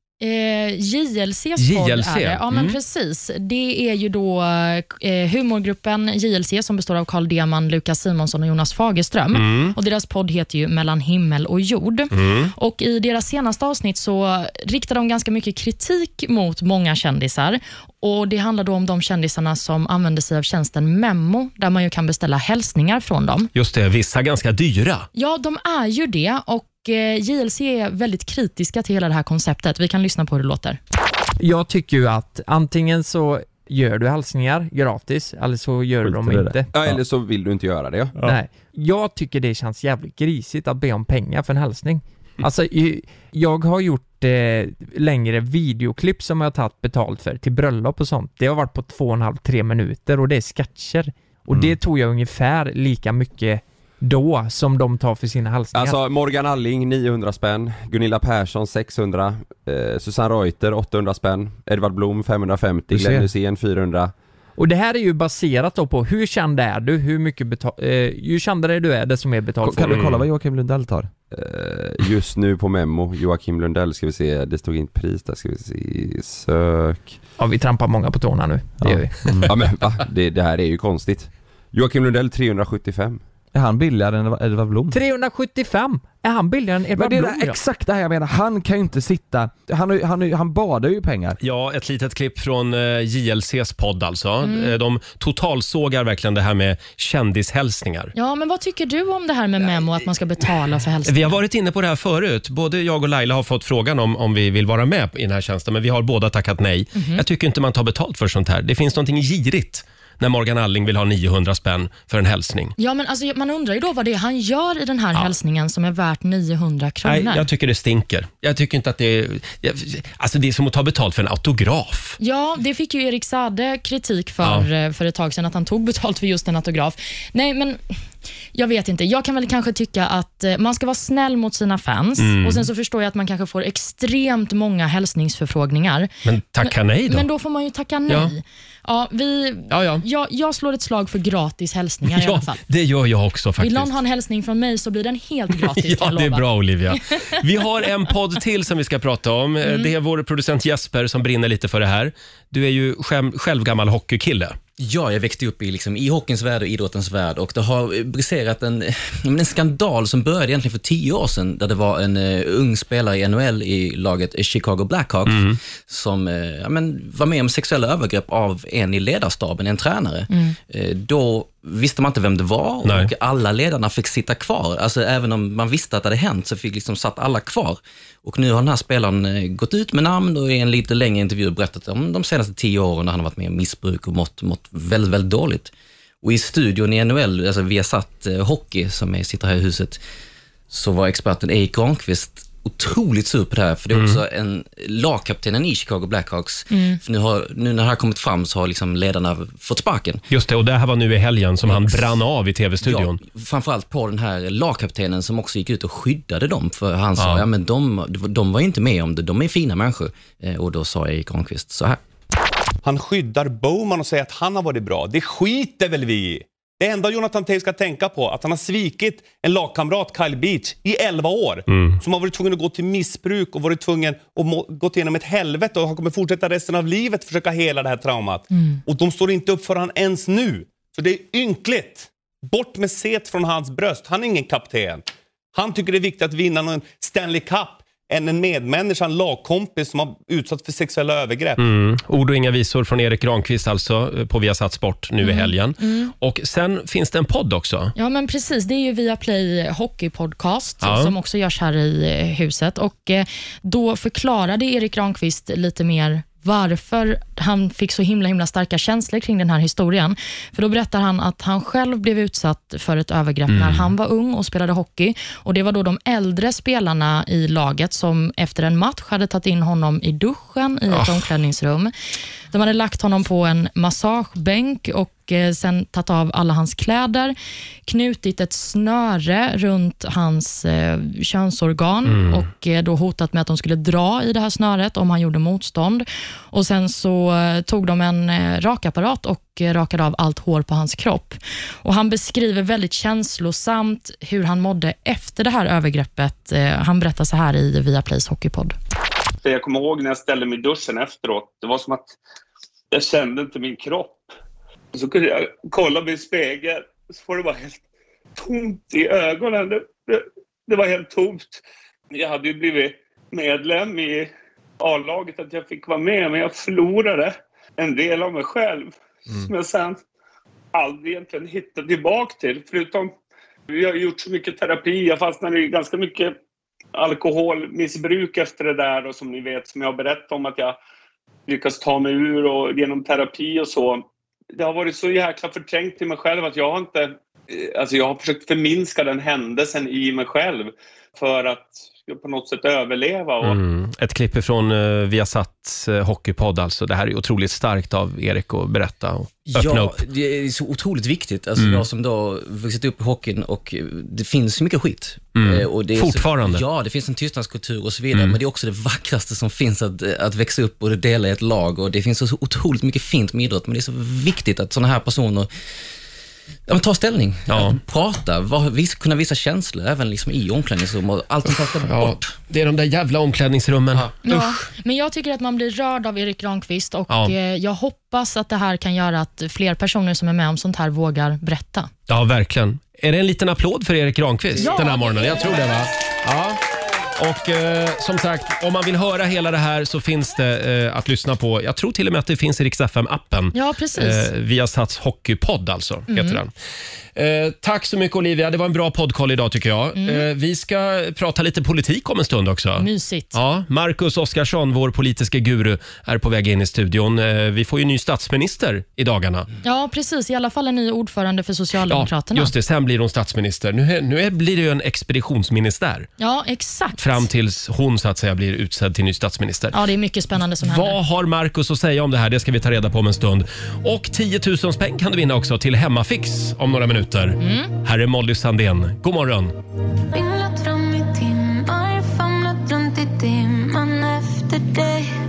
Eh, JLCs podd JLC, är det. Ja, men mm. precis. Det är ju då eh, humorgruppen JLC som består av Carl Deman, Lukas Simonsson och Jonas Fagerström. Och deras podd heter ju Mellan himmel och jord. Och I deras senaste avsnitt så riktar de ganska mycket kritik mot många kändisar. Och Det handlar då om de kändisarna som använder sig av tjänsten Memmo, där man ju kan beställa hälsningar från dem. Just det, vissa ganska dyra. Ja, de är ju det. Och eh, JLC är väldigt kritiska till hela det här konceptet. Vi kan lyssna på hur det låter. Jag tycker ju att antingen så gör du hälsningar gratis eller så gör du dem inte. Ja, eller så vill du inte göra det. Nej. Jag tycker det känns jävligt grisigt att be om pengar för en hälsning. Alltså, i- jag har gjort eh, längre videoklipp som jag har tagit betalt för till bröllop och sånt. Det har varit på två och en halv, tre minuter och det är sketcher. Och det tog jag ungefär lika mycket då som de tar för sina hälsningar. Alltså Morgan Alling 900 spänn, Gunilla Persson 600, eh, Susanne Reuter 800 spänn, Edvard Blom 550, Du ser. Glenn Hysén 400. Och det här är ju baserat då på hur känd är du, hur mycket betal... Eh, ju kändare du är, desto mer betalt får du. Mm. Eh, kolla vad Joakim Lundell tar? just nu på Memo, Joakim Lundell ska vi se, det stod inte pris där ska vi se, sök. Ja, vi trampar många på tårna nu. Det gör vi. Ja men va? Det, det här är ju konstigt. Joakim Lundell 375. Är han billigare än Edvard Blom? 375! Är han billigare än Men Edvard det är Blom? det, då? exakt det här jag menar, han kan ju inte sitta, han, har ju- han, har ju- han badar ju i pengar. Ja, ett litet klipp från eh, JLCs podd alltså. Eh, De totalsågar verkligen det här med kändishälsningar. Ja, men vad tycker du om det här med Memo, att man ska betala för hälsningar? Vi har varit inne på det här förut. Både jag och Laila har fått frågan om, om vi vill vara Mhm. med i den här tjänsten, men vi har båda tackat nej. Jag tycker inte man tar betalt för sånt här. Det finns någonting girigt när Morgan Alling vill ha 900 spänn för en hälsning. Ja, men alltså, man undrar ju då vad det är han gör i den här hälsningen som är värt 900 kronor. Nej, jag tycker det stinker. Jag tycker inte att det är... jag- Alltså det är som att ta betalt för en autograf. Ja, det fick ju Erik Sade kritik för, eh, för ett tag sedan, att han tog betalt för just en autograf. Nej, men jag vet inte. Jag kan väl kanske tycka att eh, man ska vara snäll mot sina fans Mm. och sen så förstår jag att man kanske får extremt många hälsningsförfrågningar. Men tacka Men- nej då. Men då får man ju tacka nej. Ja. Ja. vi, Ja, ja. Jag, jag slår ett slag för gratis hälsningar i alla ja, fall. det gör jag också faktiskt. Vill någon ha en hälsning från mig så blir den helt gratis. kan Ja, jag det är lova. bra Olivia. Vi har en podd till som vi ska prata om. Eh, Mm. Det är vår producent Jesper som brinner lite för det här. Du är ju själv, själv gammal hockeykille. Ja, jag växte upp i, liksom, i hockeyns värld och idrottens värld och det har eh, briserat en, eh, en skandal som började egentligen för tio år sedan där det var en eh, ung spelare i NHL i laget Chicago Blackhawks som eh, ja, men, var med om sexuella övergrepp av en i ledarstaben, en tränare. Mm. Eh, då visste man inte vem det var Nej. och alla ledarna fick sitta kvar. Alltså, även om man visste att det hade hänt så fick liksom satt alla kvar. Och nu har den här spelaren eh, gått ut med namn och i en lite längre intervju berättat om de senaste tio åren när han har varit med om missbruk och mått, mått väldigt, väldigt dåligt. Och i studion i NHL, alltså Viasat eh, Hockey som är, sitter här i huset, så var experten Erik Granqvist otroligt sur på det här, för det är också en lagkaptenen i Chicago Blackhawks. Mm. För nu, har, nu när det här kommit fram så har liksom ledarna fått sparken. Just det, och det här var nu i helgen som han brann av i tv-studion. Ja, framförallt på den här lagkaptenen som också gick ut och skyddade dem. För han sa, Ja. ja, men de, de var ju inte med om det, de är fina människor. Eh, Och då sa Erik Granqvist så här. Han skyddar Bowman och säger att han har varit bra. Det skiter väl vi i? Det enda Jonathan Tave ska tänka på att han har svikit en lagkamrat, Kyle Beach, i 11 år. Mm. Som har varit tvungen att gå till missbruk och varit tvungen att må- gått igenom ett helvete och han kommer fortsätta resten av livet försöka hela det här traumat. Mm. Och de står inte upp för han ens nu. Så det är ynkligt. Bort med set från hans bröst. Han är ingen kapten. Han tycker det är viktigt att vinna någon Stanley Cup än en medmänniska, en lagkompis som har utsatts för sexuella övergrepp. Mm. Ord och inga visor från Erik Granqvist alltså eh, på Viasat Sport nu i Mm. helgen. Mm. Och sen finns det en podd också. Ja, men precis. Det är ju via Play Hockeypodcast Ja. som också görs här i eh, huset. Och eh, Då förklarade Erik Granqvist lite mer varför han fick så himla himla starka känslor kring den här historien. För Då berättar han att han själv blev utsatt för ett övergrepp Mm. när han var ung och spelade hockey. Och Det var då de äldre spelarna i laget som efter en match hade tagit in honom i duschen i ett Ah. omklädningsrum. De hade lagt honom på en massagebänk och eh, sen tagit av alla hans kläder, knutit ett snöre runt hans eh, könsorgan Mm. och eh, då hotat med att de skulle dra i det här snöret om han gjorde motstånd. Och Sen så eh, tog de en eh, rakapparat och eh, rakade av allt hår på hans kropp. Och Han beskriver väldigt känslosamt hur han mådde efter det här övergreppet. Eh, han berättar så här i Viaplays hockeypodd. För jag kommer ihåg när jag ställde mig i duschen efteråt. Det var som att jag kände inte min kropp. Så kunde jag kolla mig i spegeln så var det bara helt tomt i ögonen. Det, det, det var helt tomt. Jag hade ju blivit medlem i A-laget att jag fick vara med men jag förlorade en del av mig själv som jag sen aldrig egentligen hittade tillbaka till. Förutom vi har gjort så mycket terapi. Jag fastnade i ganska mycket alkoholmissbruk efter det där och som ni vet som jag har berättat om att jag lyckas ta mig ur och genom terapi och så. Det har varit så jäkla förträngt i mig själv att jag har inte... eh, Alltså jag har försökt förminska den händelsen i mig själv för att på något sätt överleva. Och Mm. Ett klipp ifrån uh, Viasats eh, hockeypodd alltså. Det här är otroligt starkt av Erik att berätta och öppna ja, upp. det är så otroligt viktigt. Alltså Mm. Jag som då vuxit upp i hockeyn och eh, det finns så mycket skit. Mm. Eh, Och det är Fortfarande. Så, ja, det finns en tystnadskultur och så vidare, Mm. men det är också det vackraste som finns att, eh, att växa upp och dela i ett lag. Och det finns så otroligt mycket fint med idrott, men det är så viktigt att sådana här personer Ja, men ta ställning, att prata, var, vis, kunna visa känslor även liksom i omklädningsrum och allt sånt där ska bort. Det är de där jävla omklädningsrummen. Ja, men jag tycker att man blir rörd av Erik Granqvist och Ja. eh, jag hoppas att det här kan göra att fler personer som är med om sånt här vågar berätta. Ja, verkligen. Är det en liten applåd för Erik Granqvist den här morgonen? Jag tror det va? Ja. Och eh, som sagt, om man vill höra hela det här så finns det eh, att lyssna på. Jag tror till och med att det finns i Rix FM-appen. Ja, precis. Viasats Eh, Hockeypodd alltså, Mm. heter den. Eh, tack så mycket Olivia, det var en bra poddkoll idag tycker jag. Mm. Eh, vi ska prata lite politik om en stund också. Mysigt. Ja, Marcus Oskarsson, vår politiska guru, är på väg in i studion. Eh, vi får ju ny statsminister i dagarna. Ja, precis. I alla fall en ny ordförande för Ja, Socialdemokraterna. just det. Sen blir hon statsminister. Nu, är- nu är- blir det ju en expeditionsministär. Ja, exakt. Fram tills hon så att säga blir utsedd till ny statsminister. Ja, det är mycket spännande som händer. Vad har Marcus att säga om det här? Det ska vi ta reda på om en stund. Och 10 000 spänn kan du vinna också till Hemmafix om några minuter. Mm. Här är Molly Sandén. God morgon! Ringlat fram i timmar, famlat runt i dimman efter dig